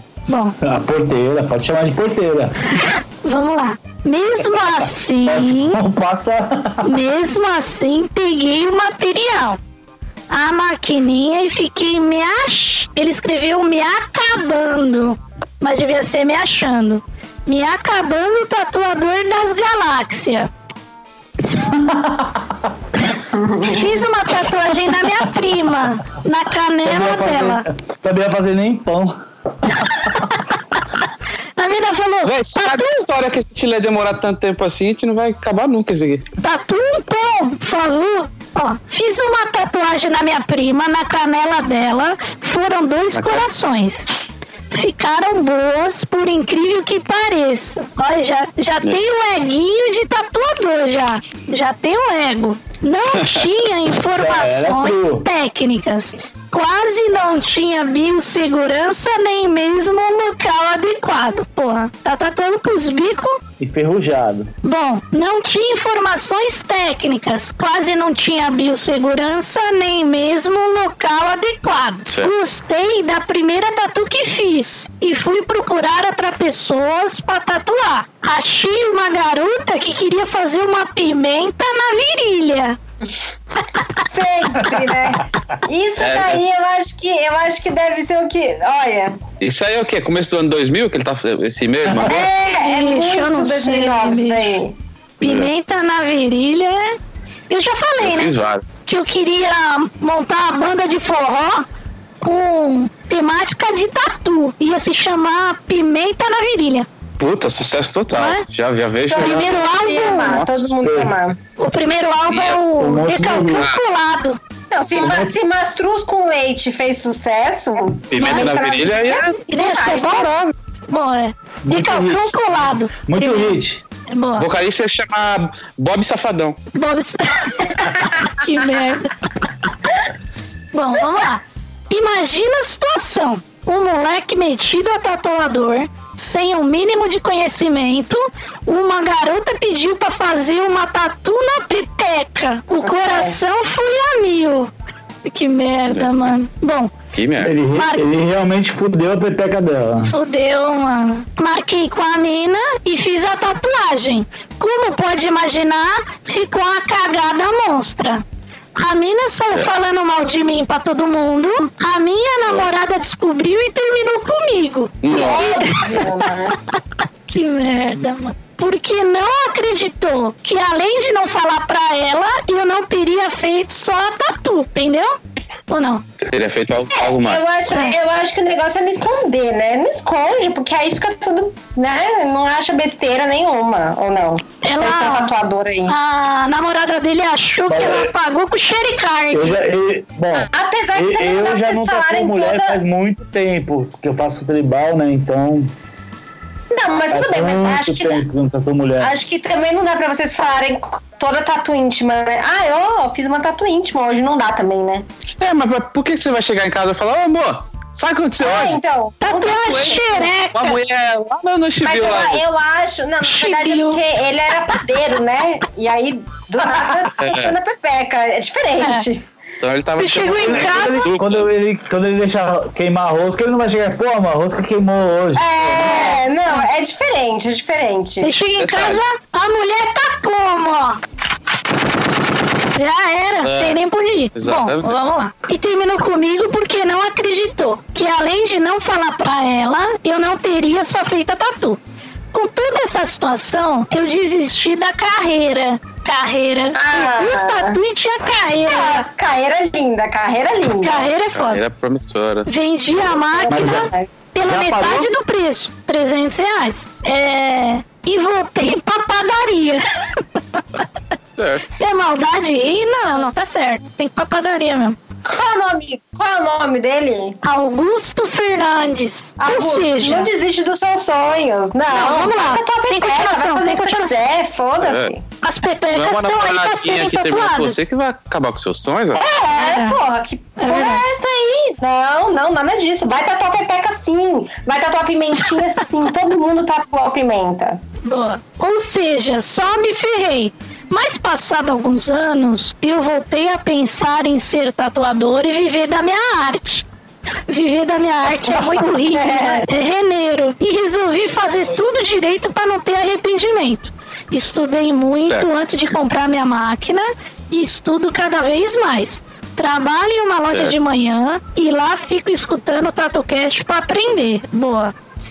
Bom, A porteira, pode chamar de porteira. vamos lá. Mesmo assim. Não passa. Mesmo assim, peguei o material, a maquininha e fiquei me ach... Ele escreveu me acabando, mas devia ser me achando. Me acabando o tatuador das galáxias. Fiz uma tatuagem na minha prima, na canela dela. sabia fazer nem pão. A mina falou, "Tá Véi, sabe a história que a gente ia demorar tanto tempo assim, a gente não vai acabar nunca isso aqui. Tatu um pão, falou. Ó, fiz uma tatuagem na minha prima, na canela dela. Foram dois corações. Ficaram boas, por incrível que pareça. Olha, já, já Né. tem o eguinho de tatuador, já. Já tem o ego. Não tinha Já era informações cru. técnicas. Quase não tinha biossegurança, nem mesmo um local adequado. Porra, tá tatuando com os bicos Enferrujado. Bom, não tinha informações técnicas, quase não tinha biossegurança, nem mesmo um local adequado. Certo. Gostei da primeira tatu que fiz e fui procurar outra pessoas para tatuar. Achei uma garota que queria fazer uma pimenta na virilha. Sempre, né? Isso É. daí eu acho que eu acho que deve ser o que. Olha, Isso aí é o quê? Começo do ano 2000 que ele tá esse mesmo é, né? agora? é Bicho, eu não muito sei, 2009 isso daí. Pimenta na virilha. Eu já falei, Eu né? fiz vários. que eu queria montar uma banda de forró com temática de tatu. Ia se chamar Pimenta na Virilha. Puta, sucesso total. Não é? Já, já vejo. O já- primeiro Todo mundo álbum, ama, todo mundo ama. o primeiro álbum é Um o monte de Decalcão virilha. Colado. Não, se, ma- se Mastruz com Leite fez sucesso. Pimenta vai na pra- né? virilha aí é Deve ser bom. Bom, é. Muito Decalcão hit. Colado. Muito hit. É bom. Vocalista ia chamar Bob Safadão. Bob Sa- que merda. Bom, vamos lá. Imagina a situação. Um moleque metido a tatuador, sem o mínimo de conhecimento, uma garota pediu pra fazer uma tatu na pepeca. O coração foi a mil. Que merda, mano. Bom, Que merda. Ele, re- Mar- ele realmente fudeu a pepeca dela. Fudeu, mano. Marquei com a mina e fiz a tatuagem. Como pode imaginar, ficou uma cagada monstra. A mina saiu falando mal de mim pra todo mundo. A minha namorada descobriu e terminou comigo. Que merda, mano. Porque não acreditou que além de não falar pra ela, eu não teria feito só a tatu, entendeu? Ou não? Teria é feito algo, algo Eu mais. acho, eu acho que o negócio é não esconder, né? Não esconde, porque aí fica tudo, né? Não acha besteira nenhuma, ou não? Ela- Essa tatuadora aí. A namorada dele achou que ela pagou com xericarne. Eu já, eu- bom, Apesar que eu, Ah, também dá eu pra já vocês não tatuo falarem mulher toda- faz muito tempo, porque eu faço tribal, né? Então. Não, mas tudo bem, mas acho muito que, tempo que eu não tatuo mulher. acho que também não dá pra vocês falarem toda tatu íntima, né? Ah, eu fiz uma tatu íntima hoje, não dá também, né? É, mas pra- por que você vai chegar em casa e falar, ô amor, sabe o que aconteceu Ah, hoje? é então. Tatuagem xereca. Uma mulher lá no, no Mas Chibiu eu, lá. eu acho, não, na verdade é Chibiu. porque ele era padeiro, né? E aí, do nada, ficou na pepeca. É diferente. Então ele tava Ele chegou em chamando- casa. Quando ele- Quando ele, quando ele deixa queimar a rosca, ele não vai chegar, pô, mano, a rosca queimou hoje. É, não, é diferente, é diferente. Eu chego em Detalhe. casa, a mulher tá como, ó? Já era, É. tem nem tempo rir. Exatamente. Bom, vamos lá. E terminou comigo porque não acreditou que além de não falar pra ela, eu não teria só feita tatu. Com toda essa situação, eu desisti da carreira. Carreira. Ah. Fiz duas tatu e tinha carreira. Ah, carreira linda, carreira linda. Carreira é foda. Carreira é promissora. Vendi a máquina pela já metade parou? do preço, 300 reais. É... E voltei pra padaria. Certo. É maldade? E não, não tá certo. Tem que ir pra padaria mesmo. Qual é o nome? Qual é o nome dele? Augusto Fernandes. Augusto, Ou seja, não desiste dos seus sonhos. Não, Não, vamos lá. Vai pra tua Tem pepeca, continuação, vai fazer tem o que você continuação. quiser, foda-se. as Não é pepecas uma estão aí pra namoradinha serem que termina com tatuadas. você que vai acabar com seus sonhos? ó. É, porra, que porra verdade. é essa aí? Não, não, nada disso. Vai tatuar pepeca sim. Vai tatuar pimentinha sim. Todo mundo tatua pimenta. Boa. Ou seja, só me ferrei. Mas passado alguns anos, eu voltei a pensar em ser tatuador e viver da minha arte. Viver da minha arte é muito rico, né? é reneiro. E resolvi fazer tudo direito para não ter arrependimento. Estudei muito Certo. antes de comprar minha máquina e estudo cada vez mais. Trabalho em uma loja Certo. de manhã e lá fico escutando o TatuCast para aprender. Boa.